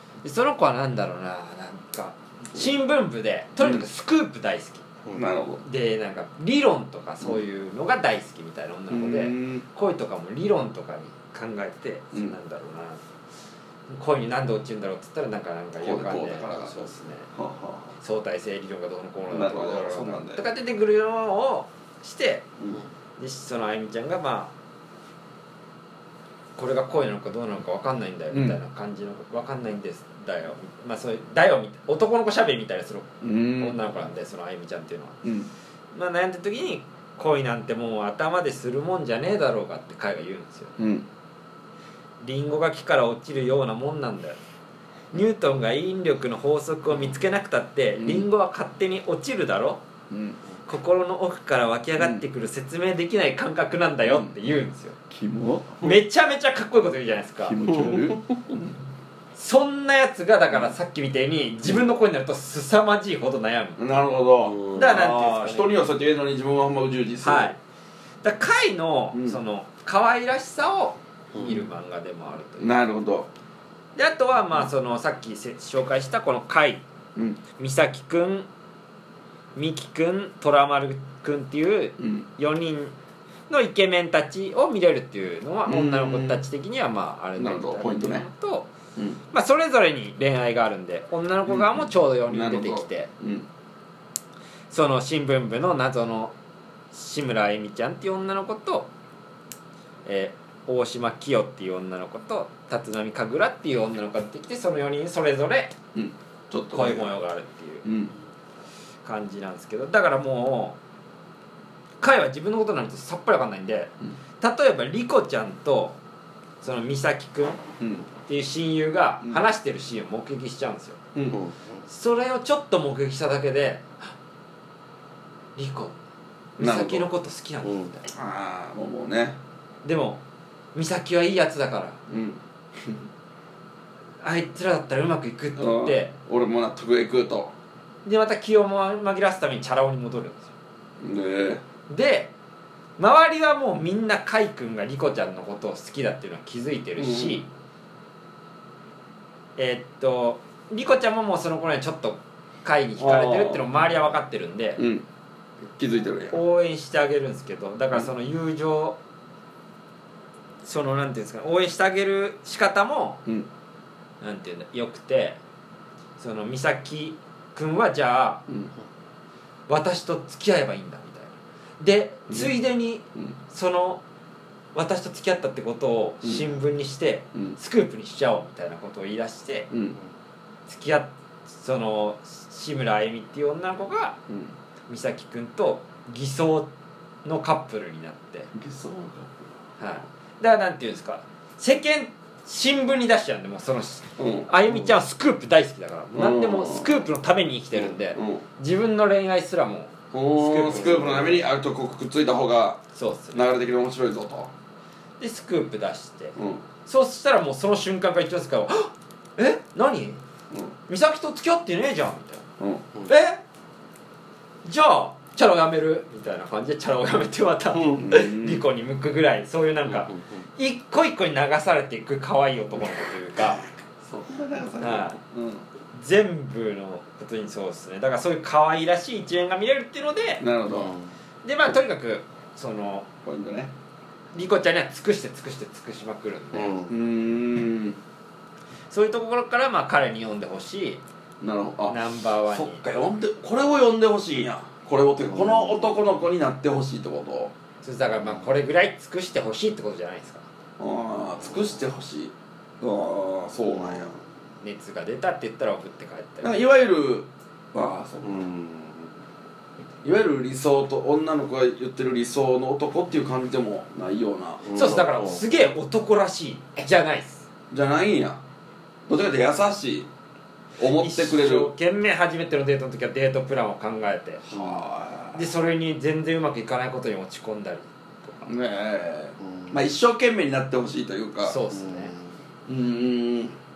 でその子は何だろうななんか新聞部でとにかくスクープ大好ほうなるほどきでなんか理論とかそういうのが大好きみたいな女の子でうん恋とかも理論とかに考えてうんなんだろうな恋に何で落ちるんだろうって言ったらなんかなんかよくわかんこうないだこうだからそうですねはあはあ相対性理論がどうのこうのだとかなるほどどうそうなのんだよとか出てくるのをしてうんでそのあゆみちゃんがまあこれが恋なのかどうなのか分かんないんだよみたいな感じの、わ分かんないんですだよまあそういうだよみたい男の子しゃべりみたいなそのうん女の子なんで、そのあゆみちゃんっていうのは、うんまあ、悩んだ時に恋なんてもう頭でするもんじゃねえだろうかって彼が言うんですようんリンゴが木から落ちるようなもんなんだよニュートンが引力の法則を見つけなくたってうんリンゴは勝手に落ちるだろうん心の奥から湧き上がってくる説明できない感覚なんだよって言うんですよキモめちゃめちゃかっこいいこと言うじゃないですか気持ち悪いそんなやつがだからさっきみたいに自分の声になると凄まじいほど悩む なるほどうんだからなんていうんあーですか人ねにはそうやって言えるのに自分はあんまうじうじするはいだから貝のうんその可愛らしさを見るうん漫画でもあるというなるほどであとはまあそのさっきせ紹介したこの貝うん美咲くん美樹くん虎丸くんっていううん4人のイケメンたちを見れるっていうのはうん女の子たち的にはまああれだなるほどポイントねと、うんまあ、それぞれに恋愛があるんで女の子側もちょうど4人出てきて、うんその新聞部の謎の志村あゆみちゃんっていう女の子と、えー大島清っていう女の子と立浪神楽っていう女の子が出てきてその4人それぞれちょっと恋模様があるっていううん感じなんですけどだからもう彼は自分のことなんてさっぱりわかんないんで、うん例えば莉子ちゃんとその美咲くんっうんていう親友がうん話してるシーンを目撃しちゃうんですようんそれをちょっと目撃しただけであ「莉子美咲のこと好きなんだ」みたいなああもうもうねでも美咲はいいやつだからうんあいつらだったらうまくいくって言って、俺も納得いくとでまた気を紛らわすためにチャラ男に戻るんですよねえで周りはもうみんなカイ君がリコちゃんのことを好きだっていうのは気づいてるし、えーっとリコちゃんももうその頃にはちょっとカイに惹かれてるっていうのも周りは分かってるんでうん気づいてるやん応援してあげるんですけどだからその友情そのなんていうんですかね応援してあげる仕方もうんなんていうんだよくてその美咲君はじゃあうん私と付き合えばいいんだみたいなでうんついでにうんその私と付き合ったってことを新聞にして、うんスクープにしちゃおうみたいなことを言い出してうん付き合っその志村あゆみっていう女の子がうん美咲くんと偽装のカップルになって、はい、理想がだからなんていうんですか世間新聞に出しちゃうんでもうそのうんあゆみちゃんはスクープ大好きだから、うん何でもスクープのために生きてるんで、うん自分の恋愛すらもおースクープのためにあるとこくっついた方がそうっす流ねれ的に面白いぞとでスクープ出してうんうんそうしたらもうその瞬間から一之輔ははっ「え何美咲と付き合ってねえじゃん」みうんたいな「えじゃあチャラをやめる」みたいな感じでチャラをやめてまた、うん うんリコに向くぐらいそういうなんか、一個一個に流されていく可愛い男の子というか そんな長さはう全部のことにそうですねだからそういう可愛らしい一面が見れるっていうのでんなるほどでまあとにかくそのポイントねリコちゃんには尽くして尽くして尽くしまくるんで、うーんそういうところからまあ彼に読んでほしいなるほどあナンバーワンそにっか呼んでこれを呼んでほしいんやこれをっていうかこの男の子になってほしいってこそれだからまあこれぐらい尽くしてほしいってことじゃないですかとああ尽くしてほしいああそうなんや熱が出たって言ったら送って帰ったなんかりいわゆるああそううんいわゆる理想と女の子が言ってる理想の男っていう感じでもないようなそうですだからすげえ男らしいじゃないですじゃないんやどっちかっていうと優しい思ってくれ一生る懸命初めてのデートの時はデートプランを考えてはでそれに全然うまくいかないことに落ち込んだりいねえままああ一生懸命になってほしいというかそううですねうーん